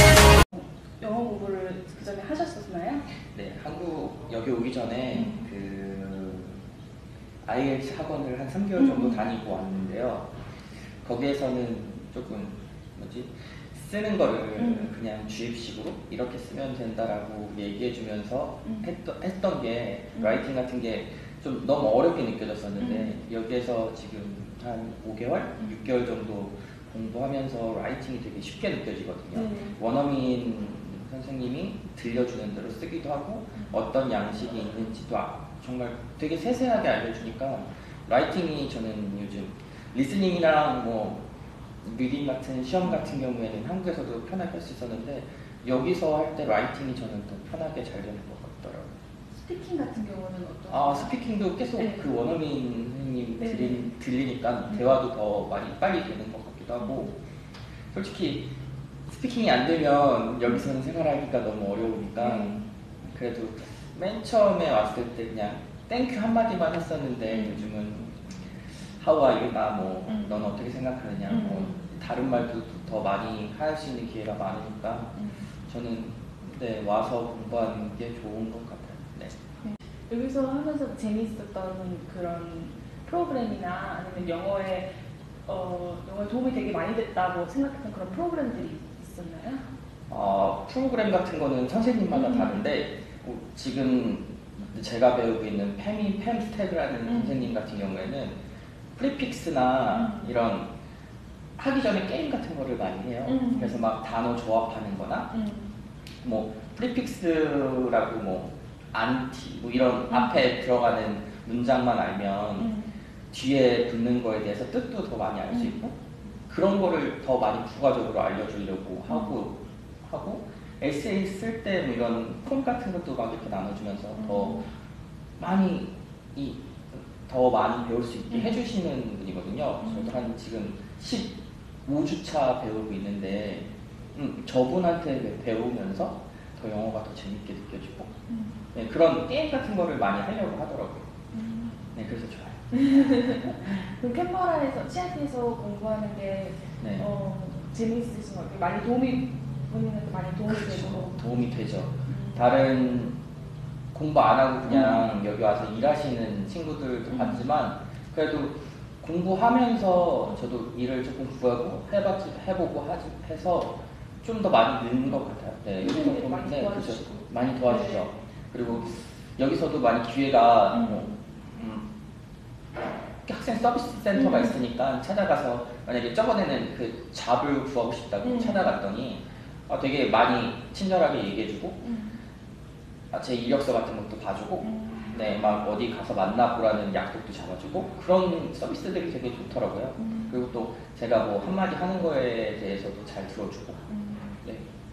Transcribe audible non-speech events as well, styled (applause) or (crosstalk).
여기 오기 전에 음. 그 IELTS 학원을 한 3개월 음. 정도 다니고 왔는데요. 거기에서는 조금 뭐지? 쓰는 거를 음. 그냥 주입식으로 이렇게 쓰면 된다라고 얘기해주면서 했던, 했던 게 라이팅 같은 게 좀 너무 어렵게 느껴졌었는데 여기에서 지금 한 5개월, 6개월 정도 공부하면서 라이팅이 되게 쉽게 느껴지거든요. 네. 원어민 선생님이 들려주는 대로 쓰기도 하고 음. 어떤 양식이 있는지도 아- 정말 되게 세세하게 알려주니까 라이팅이 저는 요즘 리스닝이랑 뭐 리딩 같은 시험 같은 경우에는 한국에서도 편하게 할 수 있었는데 여기서 할 때 라이팅이 저는 더 편하게 잘 되는 것 같더라고요. 스피킹 같은 경우는 어떤? 아 스피킹도 계속 네. 그 원어민 선생님 네. 들리, 들리니까 음. 대화도 더 많이 빨리 되는 것 같기도 하고 솔직히 스피킹이 안 되면 여기서는 생활하기가 너무 어려우니까 네. 그래도 맨 처음에 왔을 때 그냥 땡큐 한마디만 했었는데 음. 요즘은 how are you 나뭐 음. 넌 어떻게 생각하느냐 음. 뭐 다른 말도 더 많이 할 수 있는 기회가 많으니까 음. 저는 네 와서 공부하는 게 좋은 것 같아요. 네. 여기서 하면서 재미있었던 그런 프로그램이나 아니면 영어에 어, 영어에 도움이 되게 많이 됐다고 생각했던 그런 프로그램들이 프로그램 같은 거는 선생님마다 음. 다른데 어, 지금 제가 배우고 있는 페미 팸스택이라는 음. 선생님 같은 경우에는 프리픽스나 음. 이런 하기 전에 게임 같은 거를 많이 해요. 음. 그래서 막 단어 조합하는 거나 음. 뭐 프리픽스라고 뭐 안티 뭐 이런 음. 앞에 들어가는 문장만 알면 음. 뒤에 붙는 거에 대해서 뜻도 더 많이 알수 음. 있고 그런 거를 더 많이 부가적으로 알려주려고 하고 하고 에세이 쓸 때 뭐 이런 폼 같은 것도 막 이렇게 나눠주면서 더 음. 많이 이 더 많이 배울 수 있게 음. 해주시는 분이거든요. 음. 저도 한 지금 15주차 배우고 있는데 음, 저분한테 배우면서 더 영어가 더 재밌게 느껴지고 음. 네, 그런 게임 같은 거를 많이 하려고 하더라고요. 음. 네, 그래서 좋아요. (laughs) 그럼 캔버라에서 CRT에서 공부하는 게 네. 어, 재미있으신 것 같아요. 많이 도움이 본인한테 많이 도움이 그렇죠. 되고 도움이 되죠. 음. 다른 공부 안 하고 그냥 여기 와서 일하시는 친구들도 음. 봤지만 그래도 공부하면서 저도 일을 조금 구하고 해봤 해보고 하지, 해서 좀 더 많이 느는 것 같아요. 네, 여기서 선생님들이 보면 많이 네, 그죠. 도와주시고. 많이 도와주죠. 네. 그리고 여기서도 많이 기회가 음. 뭐, 음, 학생 서비스 센터가 음. 있으니까 찾아가서 만약에 저번에는 그 잡을 구하고 싶다고 음. 찾아갔더니 아, 되게 많이 친절하게 얘기해주고 음. 아, 제 이력서 같은 것도 봐주고 음. 네, 막 어디 가서 만나보라는 약속도 잡아주고 그런 서비스들이 되게 좋더라고요. 음. 그리고 또 제가 뭐 한마디 하는 거에 대해서도 잘 들어주고 음. 네,